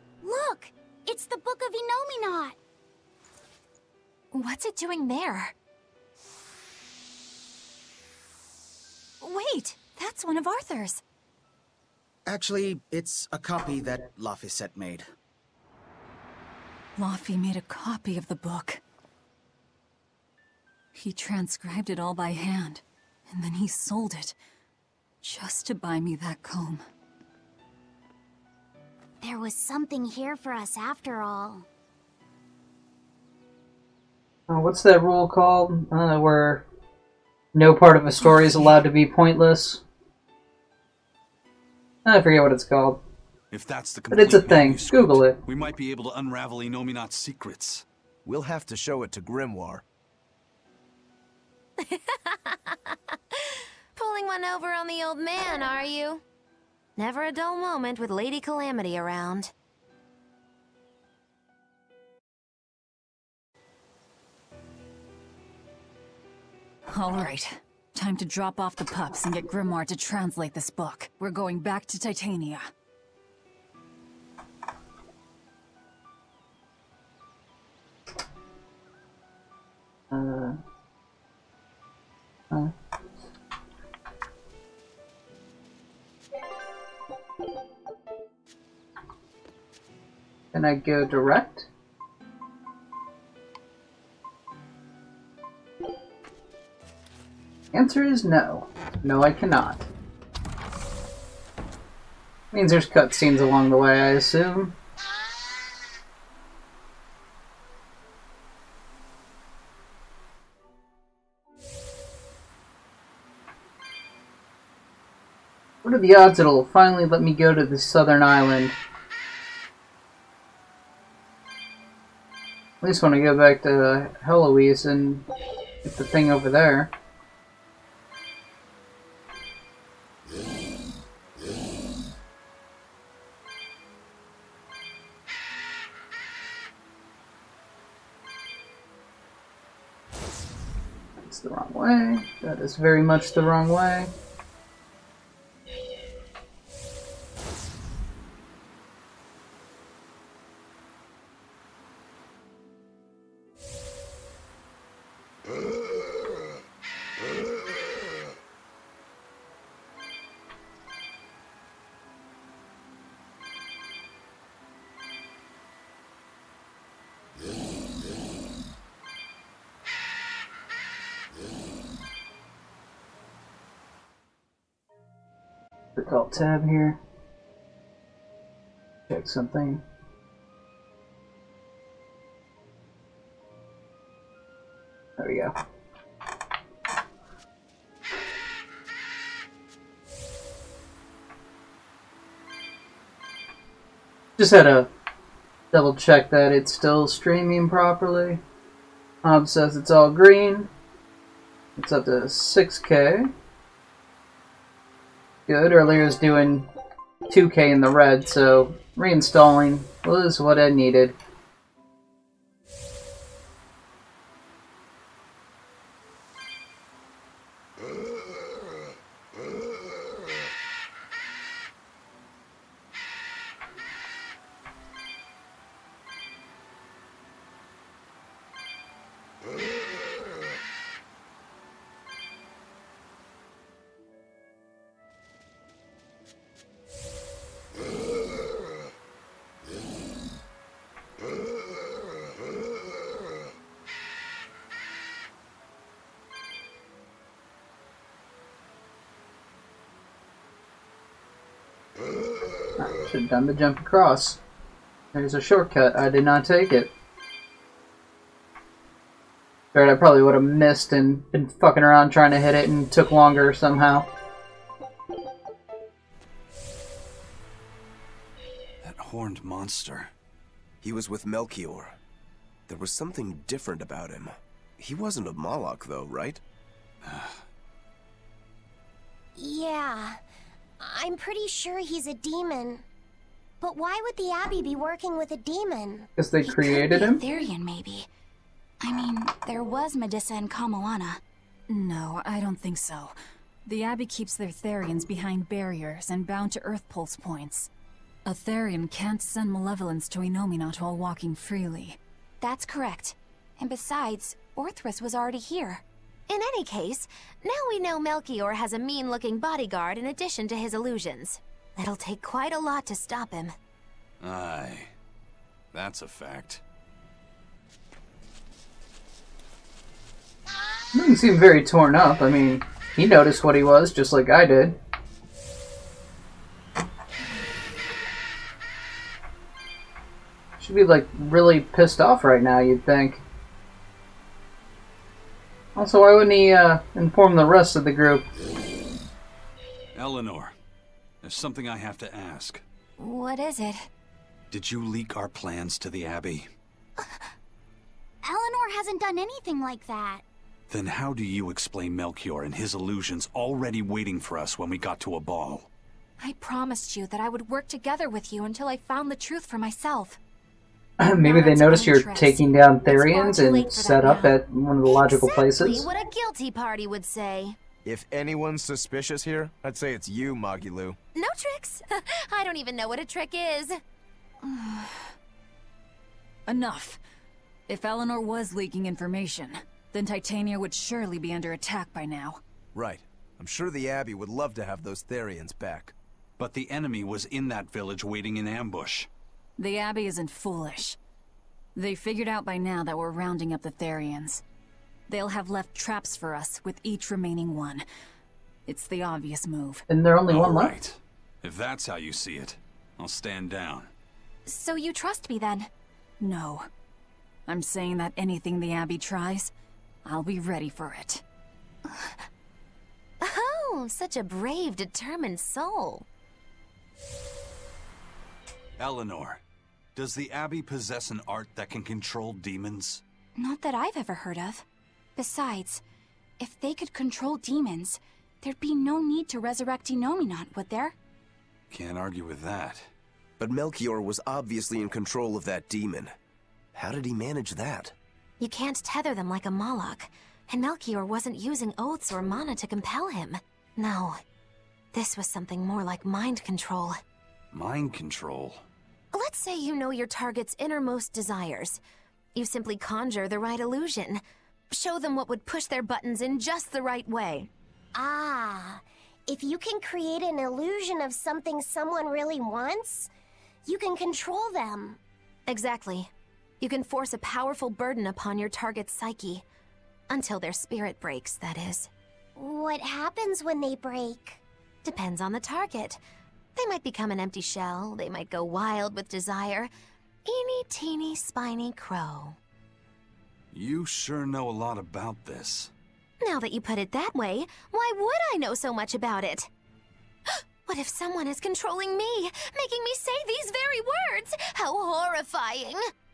Doing there? Wait, that's one of Arthur's. Actually, it's a copy that Laphicet made. Laphi made a copy of the book. He transcribed it all by hand, and then he sold it. Just to buy me that comb. There was something here for us after all. Oh, what's that rule called? Uh, where no part of a story is allowed to be pointless. I forget what it's called. If that's the But it's a thing. manuscript, Google it. We might be able to unravel Innominat's secrets. We'll have to show it to Grimoire. Pulling one over on the old man, are you? Never a dull moment with Lady Calamity around. All right. Time to drop off the pups and get Grimoire to translate this book. We're going back to Titania. Uh. Uh. Can I go direct? Answer is no. No, I cannot. Means there's cutscenes along the way, I assume. What are the odds it'll finally let me go to the southern island? At least when I go back to Hellawes and get the thing over there. That's the wrong way. Is very much the wrong way. Alt tab here. Check something. There we go. Just had to double check that it's still streaming properly. Hob says it's all green. It's up to 6K. Good. Earlier it was doing 2K in the red, so reinstalling was what I needed. Should have done the jump across. There's a shortcut. I did not take it. Right, I probably would have missed and been fucking around trying to hit it and took longer somehow. That horned monster. He was with Melchior. There was something different about him. He wasn't a malak, though, right? Yeah, I'm pretty sure he's a demon. But why would the Abbey be working with a demon? Because they created him? Therion, maybe. I mean, there was Medissa and Kamoana. No, I don't think so. The Abbey keeps their Therions behind barriers and bound to Earth Pulse points. A Therion can't send malevolence to Innominat while walking freely. That's correct. And besides, Orthrus was already here. In any case, now we know Melchior has a mean-looking bodyguard in addition to his illusions. It'll take quite a lot to stop him. Aye. That's a fact. Doesn't seem very torn up. I mean, he noticed what he was, just like I did. Should be, like, really pissed off right now, you'd think. Also, why wouldn't he, uh, inform the rest of the group? Eleanor, there's something I have to ask. What is it? Did you leak our plans to the Abbey? Eleanor hasn't done anything like that. Then how do you explain Melchior and his illusions already waiting for us when we got to Aball? I promised you that I would work together with you until I found the truth for myself. Maybe they it's noticed you're taking down It's far Therions and set up now. at one of the logical exactly places. what a guilty party would say. If anyone's suspicious here, I'd say it's you, Magilou. No tricks. I don't even know what a trick is. Enough. If Eleanor was leaking information, then Titania would surely be under attack by now. Right. I'm sure the Abbey would love to have those Therions back. But the enemy was in that village waiting in ambush. The Abbey isn't foolish. They figured out by now that we're rounding up the Therions. They'll have left traps for us with each remaining one. It's the obvious move. And there only All one left. right. If that's how you see it, I'll stand down. So you trust me then? No. I'm saying that anything the Abbey tries, I'll be ready for it. Oh, such a brave, determined soul. Eleanor, does the Abbey possess an art that can control demons? Not that I've ever heard of. Besides, if they could control demons, there'd be no need to resurrect Innominat, would there? Can't argue with that. But Melchior was obviously in control of that demon. How did he manage that? You can't tether them like a malak, and Melchior wasn't using oaths or mana to compel him. No. This was something more like mind control. Mind control? Let's say you know your target's innermost desires. You simply conjure the right illusion. Show them what would push their buttons in just the right way. Ah, if you can create an illusion of something someone really wants, you can control them. Exactly. You can force a powerful burden upon your target's psyche. Until their spirit breaks, that is. What happens when they break? Depends on the target. They might become an empty shell, they might go wild with desire. Eeny teeny spiny crow. You sure know a lot about this. Now that you put it that way, why would I know so much about it? What if someone is controlling me, making me say these very words? How horrifying!